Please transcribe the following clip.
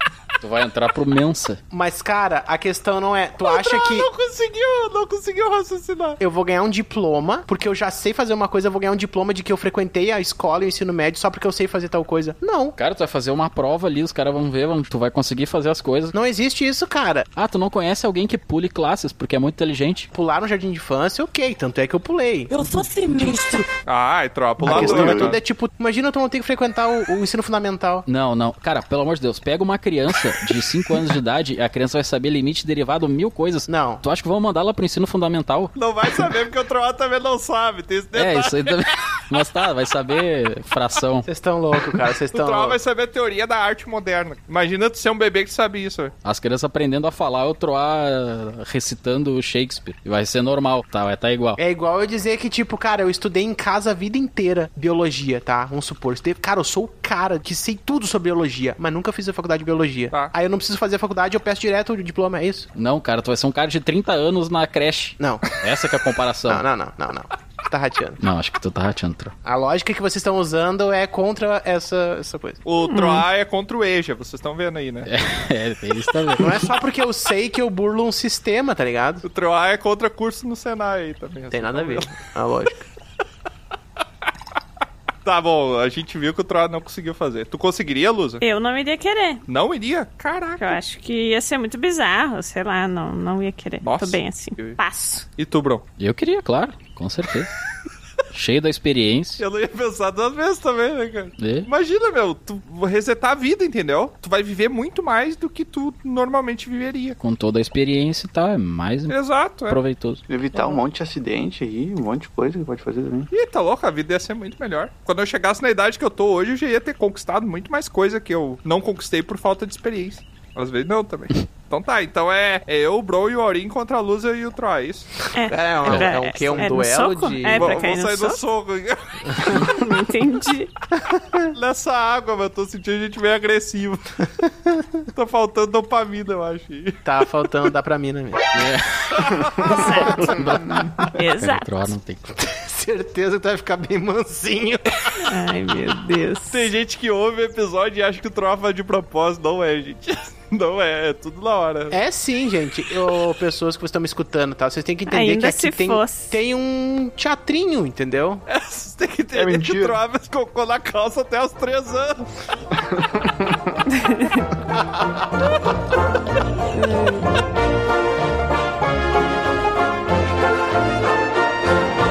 tu vai entrar pro Mensa. Mas, cara, a questão não é. Tu acha Troa que não conseguiu, não conseguiu raciocinar. eu vou ganhar um diploma, porque eu já sei fazer uma coisa, eu vou ganhar um diploma de que eu frequentei a escola e o ensino médio só porque eu sei fazer tal coisa? Não. Cara, tu vai fazer uma prova ali, os caras vão ver, vão- tu vai conseguir fazer as coisas. Não existe isso, cara. Ah, tu não conhece alguém que pule classes porque é muito inteligente? Pular no jardim de infância, ok, tanto é que eu pulei. Eu sou sinistro. Ai, Troa, A pulador. questão doido, é né? toda, é tipo, imagina tu não ter que frequentar o, o ensino fundamental. Não, não. Cara, pelo amor de Deus, pega uma criança de 5 anos de idade, a criança vai saber limite derivado, mil coisas. Não. Tu acha que vão mandar ela pro ensino fundamental? Não vai saber porque o Troa também não sabe, tem esse É, detalhe. isso aí também. Mas tá, vai saber fração. Vocês estão loucos, cara, vocês O estão Troa loucos. vai saber a teoria da arte moderna. Imagina tu ser um bebê que sabe isso. velho. As crianças aprendendo a falar, eu troar eh, recitando o Shakespeare. E vai ser normal, tá? Vai tá igual. É igual eu dizer que, tipo, cara, eu estudei em casa a vida inteira biologia, tá? Vamos supor. Estudei... Cara, eu sou o cara que sei tudo sobre biologia, mas nunca fiz a faculdade de biologia. Tá. Aí eu não preciso fazer a faculdade, eu peço direto o diploma, é isso? Não, cara, tu vai ser um cara de 30 anos na creche. Não. Essa que é a comparação. Não, não, não, não, não. Tá rateando. Não, acho que tu tá rateando, Tro. A lógica que vocês estão usando é contra essa, essa coisa. O Troa é contra o Eja, vocês estão vendo aí, né? É, tem isso também. Não é só porque eu sei que eu burlo um sistema, tá ligado? O Troa é contra curso no Senai aí também. assim. Tem nada a ver. Ah, A lógica. Tá bom, a gente viu que o Troa não conseguiu fazer. Tu conseguiria, Lusa? Eu não iria querer. Não iria? Eu Caraca. acho que ia ser muito bizarro, sei lá, não, não ia querer. Nossa. Tô bem assim. Eu- Passo. E tu, Bron? Eu queria, claro, com certeza. Cheio da experiência. Eu não ia pensar duas vezes também, né, cara? É. Imagina, meu, tu resetar a vida, entendeu? Tu vai viver muito mais do que tu normalmente viveria. Com toda a experiência, tá? É mais Exato, é. proveitoso. Evitar um monte de acidente aí, um monte de coisa que pode fazer também. Ih, tá louco, a vida ia ser muito melhor. Quando eu chegasse na idade que eu tô hoje, eu já ia ter conquistado muito mais coisa que eu não conquistei por falta de experiência. Às vezes não também. Então tá, então é, é eu, o Bro e o Aurim contra a Lusa e o Troy, é isso? É, um, pra- é um quê? Um é no duelo soco? de. É pra Vou- vou cair no sair do soco? soco. Não entendi. Nessa água, meu, eu tô sentindo a gente meio agressivo. tá faltando dopamina, eu acho. Tá faltando, dá pra mim, né, meu? Exato. Troar não tem. Certeza que tu vai ficar bem mansinho. Ai, meu Deus. Tem gente que ouve o episódio e acha que o Troy faz de propósito, não é, gente. Não é, é tudo na hora. É sim, gente. Ô, pessoas que vocês estão me escutando, tá? Vocês têm que entender Ainda que aqui se tem, fosse. tem um teatrinho, entendeu? Você tem que É entender que o mentira. Travis colocou na calça até os 3 anos.